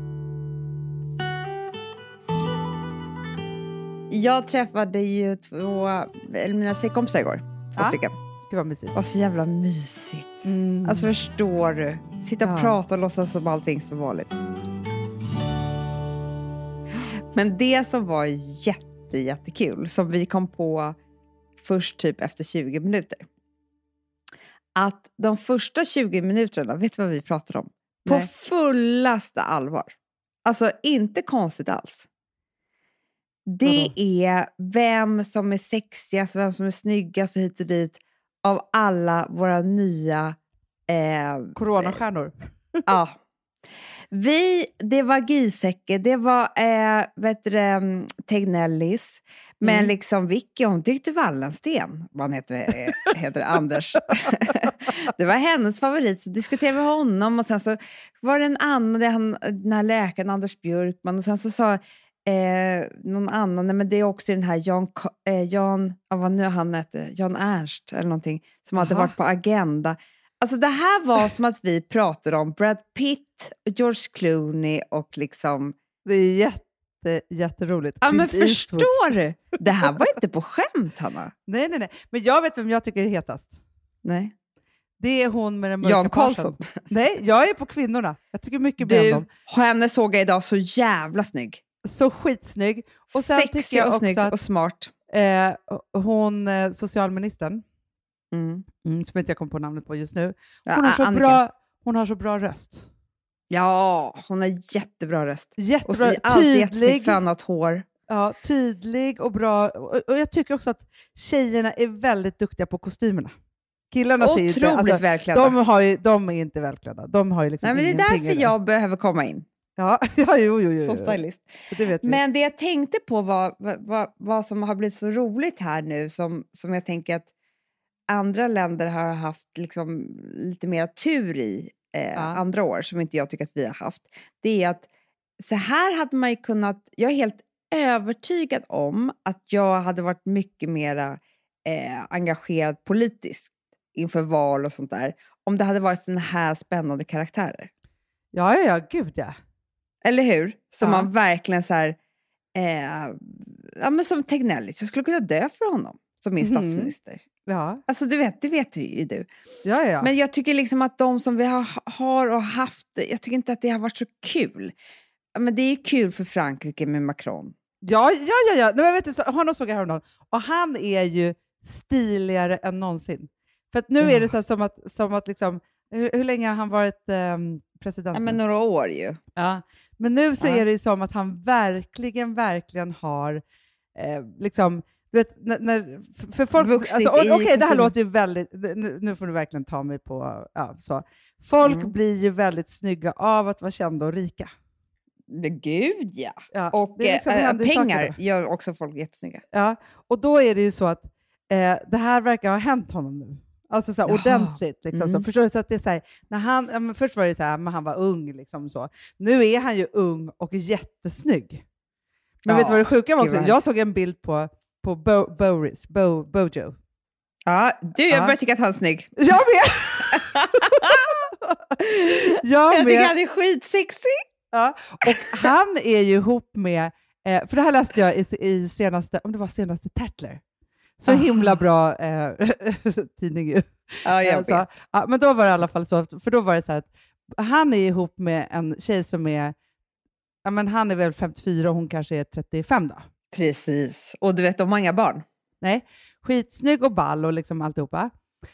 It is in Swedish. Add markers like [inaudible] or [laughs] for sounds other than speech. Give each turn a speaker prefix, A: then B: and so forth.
A: Jag träffade ju två, eller mina tjejkompisar igår. Två
B: Ja.
A: stycken.
B: Gud vad mysigt. Mm.
A: Det var så jävla mysigt. Alltså förstår du? Sitta och
B: Ja.
A: prata och låtsas som allting som vanligt. Men det som var jätte, jättekul, som vi kom på först typ efter 20 minuter. Att de första 20 minuterna, vet du vad vi pratade om? På
B: Nej.
A: fullaste allvar. Alltså inte konstigt alls. Det är vem som är sexigast, vem som är snyggast och hit och dit av alla våra nya... Eh,
B: Coronastjärnor.
A: ja. Vi, det var Giesecke, det var eh, vet du, det, mm, Tegnellis, men
B: Mm.
A: liksom Vicky, hon tyckte Wallensten, vad han heter, eh, heter Anders. [laughs] det var hennes favorit, så diskuterade vi honom och sen så var det en annan, det är han, den här läkaren Anders Björkman och sen så sa eh, någon annan, nej men det är också den här Jan, Ka- eh, Jan ja, vad nu han hette, Jan Ernst eller någonting, som hade
B: Jaha.
A: varit på Agenda. Alltså det här var som att vi pratade om Brad Pitt, George Clooney och liksom...
B: Det är jätte, jätteroligt.
A: Ja men
B: Clint Eastwood.
A: förstår du? Det här var inte på skämt Hanna.
B: Nej, nej, nej. Men jag vet vem jag tycker är hetast.
A: Nej.
B: Det är hon med den mörka
A: Jan Karlsson.
B: parsen. Nej, jag är på kvinnorna. Jag tycker mycket mer om
A: Du,
B: dem.
A: henne såg jag idag så jävla snygg.
B: Så skitsnygg. Och sen tycker
A: Sexig
B: jag
A: och
B: också
A: snygg
B: att
A: och smart.
B: eh, hon, eh, socialministern,
A: Mm.
B: som inte jag kommer på namnet på just nu,
A: Ja,
B: hon, har så
A: Annika.
B: bra, hon har så bra röst.
A: Ja, hon har jättebra röst. Och så
B: Jättebra,
A: är alltid jättesnyggt
B: tydlig,
A: fönat hår.
B: ja, tydlig och bra. Och, och jag tycker också att tjejerna är väldigt duktiga på kostymerna. Killarna ser ju
A: Otroligt
B: inte, alltså,
A: välklädda.
B: de, har ju, de är inte välklädda. De har ju liksom
A: Nej, men det är
B: ingenting i
A: därför
B: det.
A: jag behöver komma in
B: Ja, [laughs] ja jo, jo, jo,
A: som
B: jo.
A: stylist.
B: Det vet vi.
A: Men det jag tänkte på var vad, vad, vad som har blivit så roligt här nu som, som jag tänker att andra länder har haft liksom lite mer tur i eh, andra år som inte jag tycker att vi har haft. Det är att så här hade man ju kunnat... Jag är helt övertygad om att jag hade varit mycket mera eh, engagerad politiskt inför val och sånt där om det hade varit såna här spännande karaktärer.
B: Ja, ja, ja, gud ja.
A: Eller hur? Som
B: Ja.
A: man verkligen så här, eh, ja, men som Tegnellis, jag skulle kunna dö för honom som min
B: Mhm.
A: statsminister.
B: Ja,
A: Alltså du vet, det vet ju du.
B: ja, ja.
A: Men jag tycker liksom att de som vi har, har och haft, jag tycker inte att det har varit så kul. Ja, Men det är kul för Frankrike med Macron.
B: Ja, ja, ja. ja. Nej, men vet du, så, honom såg jag häromdagen. Och han är ju stiligare än någonsin. För att nu
A: Ja.
B: är det så här, som att, som att liksom, hur, hur länge har han varit ehm, president?
A: Ja,
B: nu?
A: men några år ju.
B: Ja. Men nu så
A: Ja.
B: är det ju som att han verkligen, verkligen har eh, liksom du vet, när, när, för- för folk,
A: Vuxit
B: alltså,
A: i
B: o- Okej, det här
A: kostymen.
B: låter ju väldigt... Nu, nu får du verkligen ta mig på... Ja, så. Folk
A: Mm.
B: blir ju väldigt snygga av att vara kända och rika.
A: Men Gud ja!
B: Ja,
A: Och
B: det liksom
A: eh,
B: händer saker då.
A: pengar gör också folk jättesnygga.
B: Ja, och då är det ju så att eh, det här verkar ha hänt honom nu. Alltså så här,
A: Jaha.
B: ordentligt. Liksom,
A: Mm.
B: så. Förstår du? Så att det är så här, när han, ja, men först var det så här, men han var ung. Liksom, så. Nu är han ju ung och jättesnygg. Men vet du vad det
A: Ja,
B: sjuka var
A: gud
B: också?
A: vad
B: Jag såg en bild på, på Bo, Boris, Bo,
A: [laughs]
B: Bojo.
A: Ja, du, jag
B: Ja.
A: börjar tycka att han är snygg.
B: Jag med! jag
A: Jag tycker
B: med!
A: han är skitsexig!
B: Ja. Och han är ju ihop med, eh, för det här läste jag i, i senaste, om det var senaste Tatler. Så
A: Aha.
B: himla bra eh, [laughs] tidning ju.
A: Ja, jag
B: Alltså,
A: vet.
B: ja, men då var det i alla fall så, för då var det så här att han är ihop med en tjej som är, ja men han är väl 54 och hon kanske är 35 då.
A: Precis. Och du vet, de har inga barn.
B: Nej, skitsnygg och ball och liksom alltihopa.